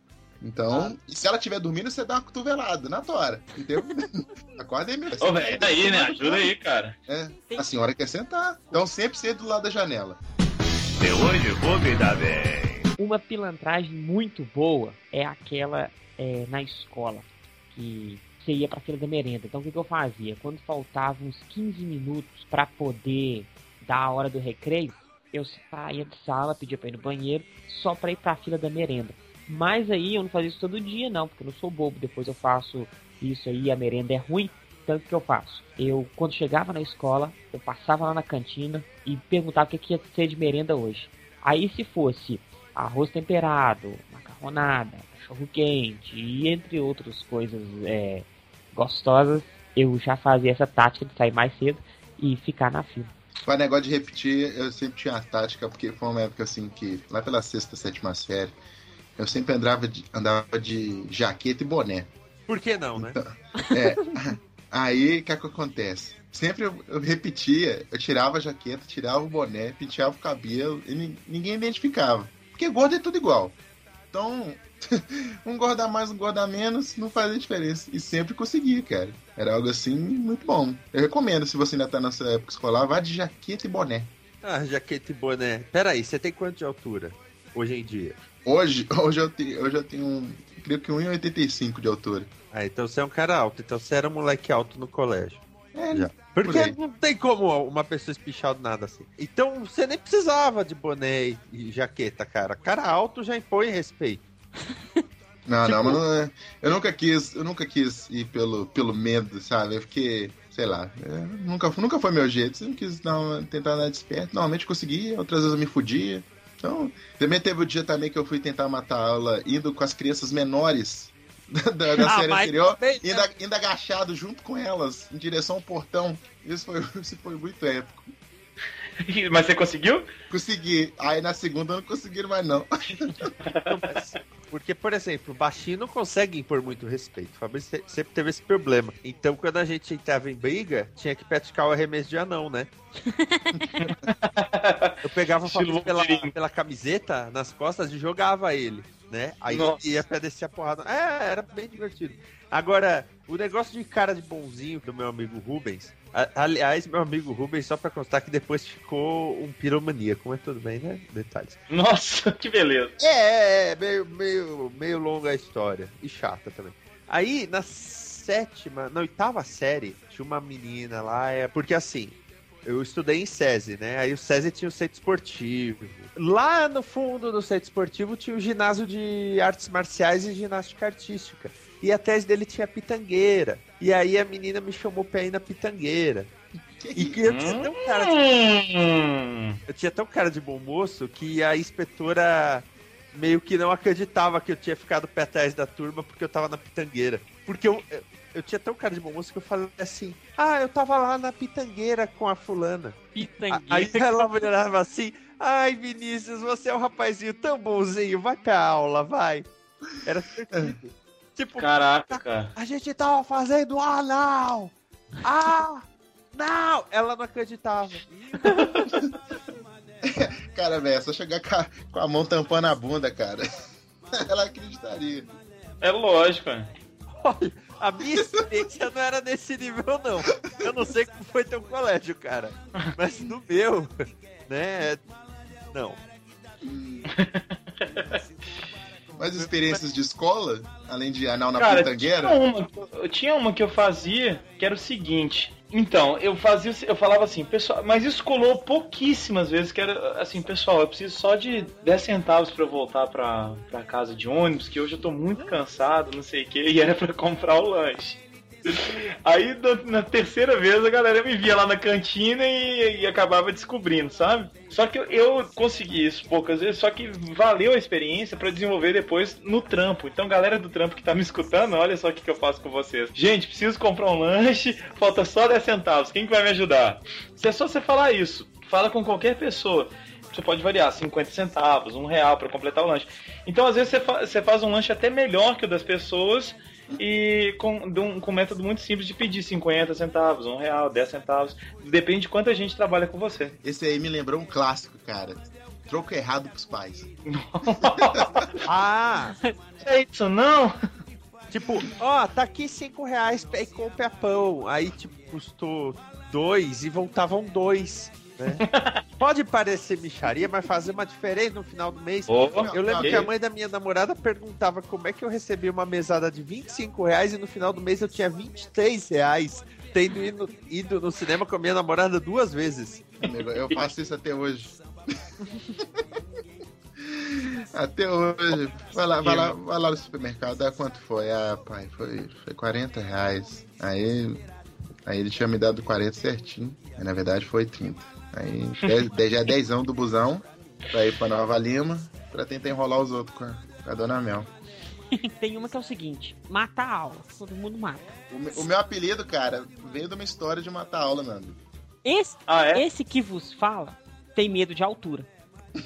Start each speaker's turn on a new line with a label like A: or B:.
A: Então, e se ela estiver dormindo, você dá uma cotovelada na tora. Entendeu? Acorda aí, meu.
B: Ô, velho, daí, né? Ajuda aí, cara.
A: É, a senhora quer sentar. Então, sempre sente do lado da janela.
C: Uma pilantragem muito boa é aquela é, na escola, que você ia pra fila da merenda. Então o que, que eu fazia? Quando faltavam uns 15 minutos pra poder dar a hora do recreio, eu saía de sala, pedia pra ir no banheiro, só pra ir pra fila da merenda. Mas aí eu não fazia isso todo dia, não, porque eu não sou bobo. Depois eu faço isso aí, a merenda é ruim. Então o que eu faço? Eu, quando chegava na escola, eu passava lá na cantina e perguntava o que, que ia ser de merenda hoje. Aí se fosse arroz temperado, macarronada, cachorro quente e entre outras coisas é, gostosas, eu já fazia essa tática de sair mais cedo e ficar na fila.
A: Para negócio de repetir, eu sempre tinha a tática, porque foi uma época assim que, lá pela sexta, sétima série, eu sempre andava de, andava de jaqueta e boné.
D: Por que não, né?
A: É, aí o que, é que acontece? Sempre eu, eu repetia, eu tirava a jaqueta, tirava o boné, penteava o cabelo e nin- ninguém identificava. Porque gordo é tudo igual. Então, um gorda mais, um gorda menos, não fazia diferença. E sempre conseguia, cara. Era algo assim muito bom. Eu recomendo, se você ainda tá nessa época escolar, vá de jaqueta e boné.
D: Ah, jaqueta e boné. Pera aí, você tem quanto de altura hoje em dia?
A: Hoje, hoje eu tenho, hoje eu tenho um, creio que 1,85 de altura.
D: Ah, então você é um cara alto. Então você era um moleque alto no colégio.
A: É,
D: Já.
A: Por
D: Porque
A: aí.
D: não tem como uma pessoa espichar do nada assim. Então você nem precisava de boné e- jaqueta, cara. Cara alto já impõe respeito.
A: Não,
D: Tipo-
A: não, mas não é- eu nunca quis, eu nunca quis ir pelo, pelo medo, sabe? Eu fiquei, sei lá, é, nunca, nunca foi meu jeito. Eu não quis dar uma- tentar dar desperto. Normalmente conseguia, outras vezes eu me fudia. Então, também teve o dia também que eu fui tentar matar a aula indo com as crianças menores da, da
C: Ah,
A: série anterior,
C: também, né?
A: ainda, ainda agachado junto com elas, em direção ao portão. Isso foi, isso foi muito épico.
B: Mas você conseguiu?
A: Consegui. Aí na segunda não conseguiram mais, não.
D: Porque, por exemplo, o baixinho não consegue impor muito respeito. O Fabrício se- sempre teve esse problema. Então, quando a gente entrava em briga, tinha que praticar o arremesso de anão, né? Eu pegava o Fabrício pela, pela camiseta nas costas e jogava ele, né? Aí
B: Nossa.
D: ia pra descer a porrada. É, era bem divertido. Agora, o negócio de cara de bonzinho do meu amigo Rubens. Aliás, meu amigo Rubens, só pra constar que depois ficou um piromaníaco, mas tudo bem, né? Detalhes.
B: Nossa, que beleza.
D: É, é, meio, meio, meio longa a história. E chata também. Aí, na sétima, na oitava série, tinha uma menina lá, é, porque assim, eu estudei em SESI, né? Aí o SESI tinha o centro esportivo. Lá no fundo do centro esportivo tinha o ginásio de artes marciais e ginástica artística. E atrás dele tinha a pitangueira. E aí a menina me chamou pra ir na pitangueira. E que eu tinha tão cara de
B: Hum.
D: eu tinha tão cara de bom moço que a inspetora meio que não acreditava que eu tinha ficado pé atrás da turma porque eu tava na pitangueira. Porque eu, eu, eu tinha tão cara de bom moço que eu falei assim: Ah, eu tava lá na pitangueira com a fulana.
C: Pitangueira.
D: Aí ela olhava assim: Ai, Vinícius, você é um rapazinho tão bonzinho, vai pra aula, vai. Era divertido. Tipo,
B: Caraca, cara.
D: a gente tava fazendo ah não! Ah! Não! Ela não acreditava.
A: Cara, velho, é só chegar com a, com a mão tampando a bunda, cara. Ela acreditaria.
B: É lógico, né?
D: Olha, a minha experiência não era nesse nível, não. Eu não sei como foi teu colégio, cara. Mas no meu, né? Não.
A: Mas experiências de escola, além de anal na
B: Cara,
A: pitangueira,
B: tinha uma, eu tinha uma que eu fazia que era o seguinte. Então, eu fazia, eu falava assim, pessoal, mas isso colou pouquíssimas vezes, que era assim, pessoal, eu preciso só de 10 centavos pra eu voltar pra, pra casa de ônibus, que hoje eu tô muito cansado, não sei o que, e era pra comprar o lanche. Aí na, terceira vez a galera me via lá na cantina e, e acabava descobrindo, sabe? Só que eu, eu consegui isso poucas vezes, só que valeu a experiência pra desenvolver depois no trampo. Então, galera do trampo que tá me escutando, olha só o que, que eu faço com vocês. Gente, preciso comprar um lanche, falta só 10 centavos. Quem que vai me ajudar? Se é só você falar isso, fala com qualquer pessoa. Você pode variar 50 centavos, um real pra completar o lanche. Então, às vezes, você, fa- você faz um lanche até melhor que o das pessoas e com, de um, com um método muito simples de pedir 50 centavos, um real, 10 centavos. Depende de quanta gente trabalha com você.
A: esse aí me lembrou um clássico, cara. Troco errado pros pais.
D: Ah,
B: É isso, não?
D: tipo, ó, tá aqui cinco reais e compra pão. Aí, tipo, custou dois e voltavam dois. Né? Pode parecer micharia, mas fazer uma diferença no final do mês. Eu lembro
B: Ok.
D: que a mãe da minha namorada perguntava como é que eu recebi uma mesada de 25 reais e no final do mês eu tinha 23 reais, tendo ido, ido no cinema com a minha namorada duas vezes.
A: Amigo, eu faço isso até hoje. até hoje. Vai lá, vai lá, vai lá no supermercado, dá quanto foi? Ah, pai, foi, foi 40 reais. Aí, aí ele tinha me dado 40 certinho. Aí, na verdade foi 30. Aí 10, 10 já é 10 do busão pra ir pra Nova Lima pra tentar enrolar os outros com a, com a dona Mel.
C: Tem uma que é o seguinte: mata a aula. Todo mundo mata.
A: O, me- o meu apelido, cara, veio de uma história de matar aula, meu amigo.
C: Esse,
B: Ah, é?
C: esse que vos fala tem medo de altura.